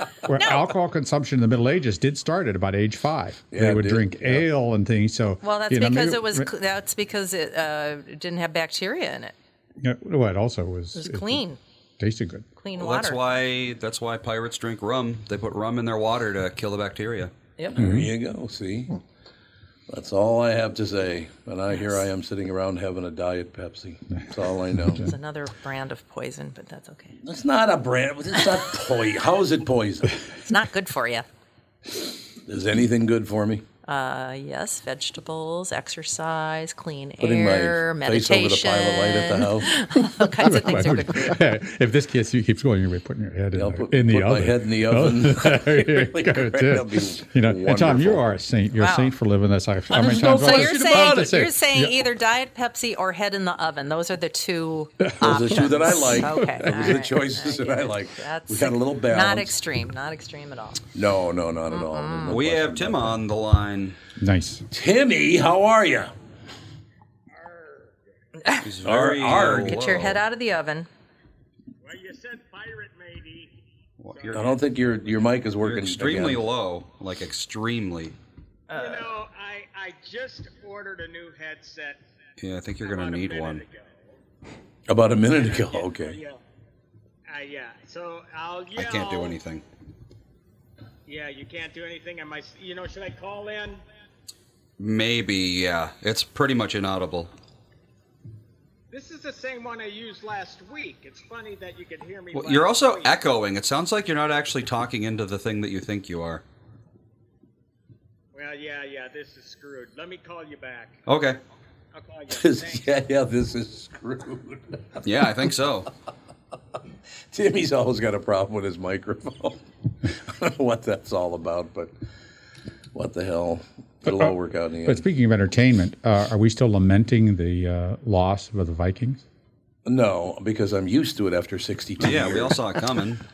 Well, alcohol consumption in the Middle Ages did start at about age five. Yeah, they it would did. drink Yeah. ale and things. So well, that's you know, because maybe- it was. cl- That's because it uh, didn't have bacteria in it. Yeah, well, it also was, It was clean, tasted good. clean Well, water. that's why that's why pirates drink rum. They put rum in their water to kill the bacteria. Yep. There you go. See, that's all I have to say. And I here I am sitting around having a diet Pepsi. That's all I know. It's another brand of poison, but that's okay. That's not a brand. It's not poison. How is it poison? It's not good for you. Is anything good for me? Uh, yes, vegetables, exercise, clean Putting air, my face over meditation. the pilot light at the house. all kinds of things are good. for you. if this kid keeps going, you're putting your head in, I'll the- put, in the put oven. my head in the oven. There you Really go, great. too. That'll be you know, and Tom, you wonderful. are a saint. You're Wow. a saint for living this. I've, how many There's no times? So Well, you're it's saying about it. you're saying either Diet Pepsi or head in the oven. Those are the two. Those are the two that I like. Ah, Okay, Those all are the right. choices that I like. That's we got a little balance. not extreme. Not extreme at all. No, no, not at all. There's no We question have Tim about on the line. Nice. nice. that. Timmy, how are you? He's Arr, very arr. Get your head out of the oven. Well, you said pirate, matey. You're, I don't think your your mic is you're working. extremely again. low, like extremely. you know, I, I just ordered a new headset. Yeah, I think you're gonna need minute one. ago. About a minute ago. Okay. Yeah. Uh, yeah. So I'll. I can't do yell. anything. Yeah, you can't do anything. Am I? s- You know, should I call in? Maybe, yeah. It's pretty much inaudible. This is the same one I used last week. It's funny that you could hear me. Well, last you're also week. echoing. It sounds like you're not actually talking into the thing that you think you are. Well, yeah, yeah. This is screwed. Let me call you back. Okay. I'll call you. Thanks. yeah, yeah. This is screwed. Yeah, I think so. Timmy's always got a problem with his microphone. I don't know what that's all about, but what the hell? It'll all work out in the But end. speaking of entertainment, uh, are we still lamenting the uh, loss of the Vikings? No, because I'm used to it after 62 Yeah, we all years. saw it coming.